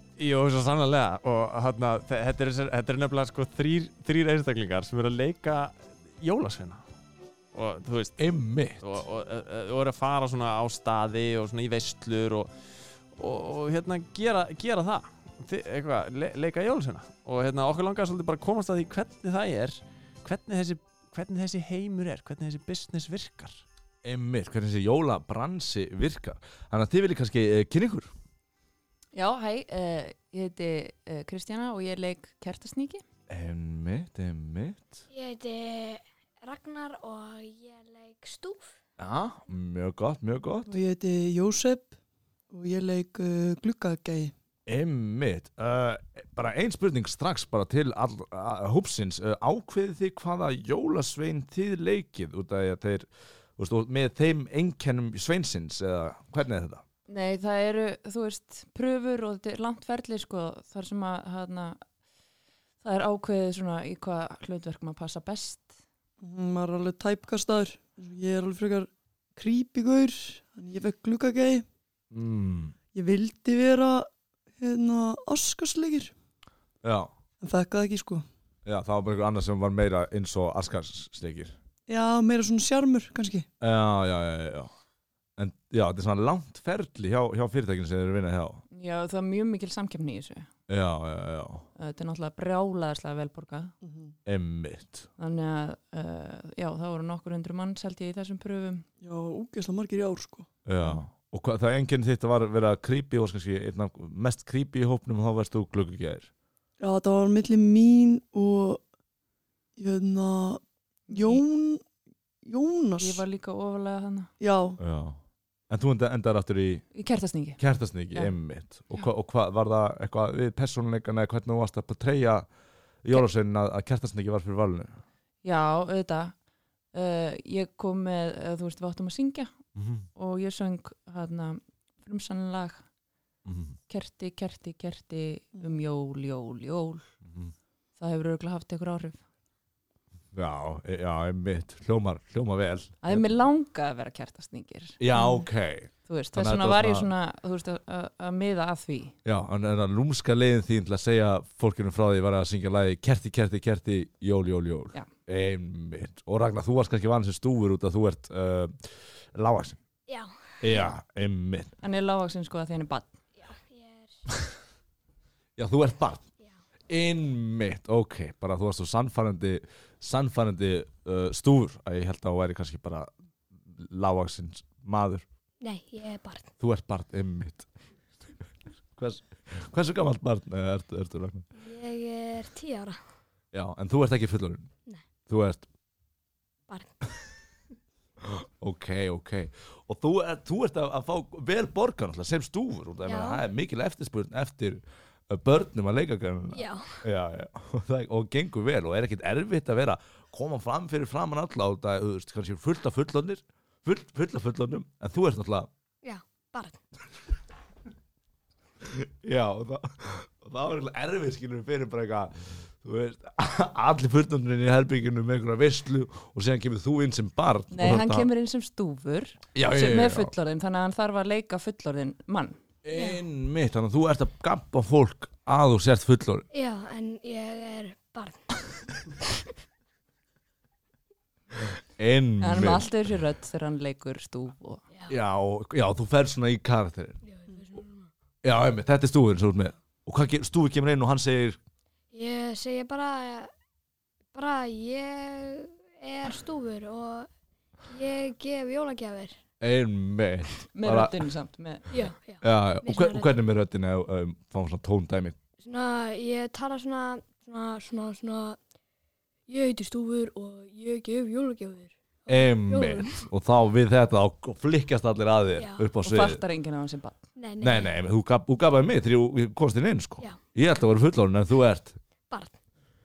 Jó, svo sannlega Og hérna, þe- þetta er, þetta er nefnilega sko þrýr, þrýr einstaklingar sem eru að leika jólasveina Og þú veist Einmitt. Og, og, og, og eru að fara svona á staði og svona í vestlur og, og, og hérna gera, gera það Þi, eitthvað, le, leika jólasveina Og hérna okkur langar svolítið bara að komast að því hvernig það er Hvernig þessi, hvernig þessi heimur er, hvernig þessi business virkar Einmitt, hvernig þessi jólabransi virkar. Þannig að þið viljið kannski uh, kynna ykkur. Já, hæ, uh, ég heiti uh, Kristjana og ég leik kertasníki. Einmitt, einmitt. Ég heiti Ragnar og ég leik stúf. Já, mjög gott, mjög gott. og ég heiti Jósef og ég leik uh, gluggagæi. Einmitt, uh, bara ein spurning strax bara til all, uh, hópsins, uh, ákveðið þið hvaða jólasvein þið leikið út af því að þeir, þú veist, og með þeim einkennum sveinsins eða hvernig er þetta? Nei, það eru, þú veist, pröfur og þetta er langt ferli, sko, þar sem að, hana, það er ákveðið svona í hvað hlutverk maður passa best. Mm, Maður er alveg tæpkastaður. Ég er alveg frekar creepygur, þannig ég fekk gluggagæi. Mm. Ég vildi vera hérna áskasleikir, Já, en fekk það ekki sko. já, það var bara einhver annar sem var meira eins og askarsleikir. Já, meira svona sjarmur kannski. Já, já, já, já, já. En já, þetta er svona langt ferli hjá, hjá fyrirtækinu sem þeir eru að vinna hjá. Já, það er mjög mikil samkefni í þessu. Já, já, já, Þetta er náttúrulega brjálaðislega velborgað. einmitt. Þannig að, uh, já, það voru nokkur hundru manns held ég í þessum pröfum. Já, úgeðslega margir í ár sko. Já, og hvað, það enginn þitt var að vera creepy og kannski einn af mest creepy í hópnum og þá verðst þú gluggugjær. Já, það var milli mín og hérna Jón, Jónas. Ég, ég var líka ofalega þannig. Já, Já. En þú enda, endar aftur í Í kertasníki. kertasnyggi, Já. einmitt. Og, hva, og hvað var það eitthvað við persónuleikana eða hvernig þú varst að treyja jólasveinin að, að kertasnyggi var fyrir valinu? Já, auðvitað. Uh, ég kom með, uh, þú veist, við áttum að syngja Mm -hmm. og ég söng hérna frumsannlag Mhm. kerti, kerti, kerti um jól, jól, jól Mhm. það hefur örgulega haft einhver áhrif Já, e- já, einmitt. Hljómar, hljómar vel. að mér langaði að vera kertasningir Já, ok. þú Þannig veist, þess að vegna þetta var var ég svona svona- þú veist, að- að að miða að því Já, en en að lúmska leiðin þín til að segja fólkinu frá því var að syngja lagi kerti, kerti, kerti, jól, jól, jól. Já. Einmitt. Og Ragnar, þú varst kannski vann sem stúfur út að þú ert uh, lágaksin. Já, Já, einmitt. hann er lágvaksinn sko að því hann er bann já, ég er, Já, þú ert barn. já, Einmitt, ok, bara þú varst svo sannfærandi, sannfærandi uh, stúfur að ég held að þú væri kannski bara lágaksin maður. nei, ég er barn. Þú ert barn, einmitt. Hvers, hversu gamalt barn eh, ertu, ertu Ragnar? Ég er tíu ára. Já, en þú ert ekki fullorinn? Nei. Þú ert? Barn. ok, ok. Og þú, ert- þú ert að, að fá vel borgar náttúrulega sem stúfur. út af- ég meina, Já. Það er mikil eftirspurn eftir uh, börnum að leikagrænum. Já, Já, já. Og, það, og gengur vel og er ekkit erfitt að vera koma fram fyrir framann alla og það þú veist, kannski fullt af fullornir, full, full af fullornum, en þú ert náttúrulega já, barn. Já, og það, og það var eitthvað erfið skilur fyrir bara eitthvað þú veist, allir fullnöndurinn í herbygginu með einhverja veistlu og síðan kemur þú inn sem barn nei, og hann þetta- kemur inn sem stúfur já, já, sem já, er fullorðin, þannig að hann þarf að leika fullorðin mann Einmitt, þannig að þú ert að gampa fólk að þú sért fullor Já, en ég er barn. en hann er Einmitt alltaf þessi rödd þegar hann leikur stúf og... já, já, þú ferð svona í karakterin Já, ég er svona. Já, einmitt, þetta er stúfurinn svo út með Og hvað ge- stúfi kemur inn og hann segir Ég segi bara, bara ég er stúfur og ég gef jólagjafir. Einmitt með Bara- röddinni samt með... Já, já. Já, já, Með og, hver, svona og hvernig með röddina um, fáum svona tóndæmi Svona, ég tala svona, svona, svona, svona, ég heiti stúfur og ég gef jólagjafir. Einmitt, og þá við þetta þá flikkast allir að þér Já. upp á og svið fattar enginn á hann sem bann Nei, Nei, nei, men þú, gaf, þú gafaði mig þegar ég komst inn inn sko. Já. Ég ætla að vera fullorinn en þú ert Barn.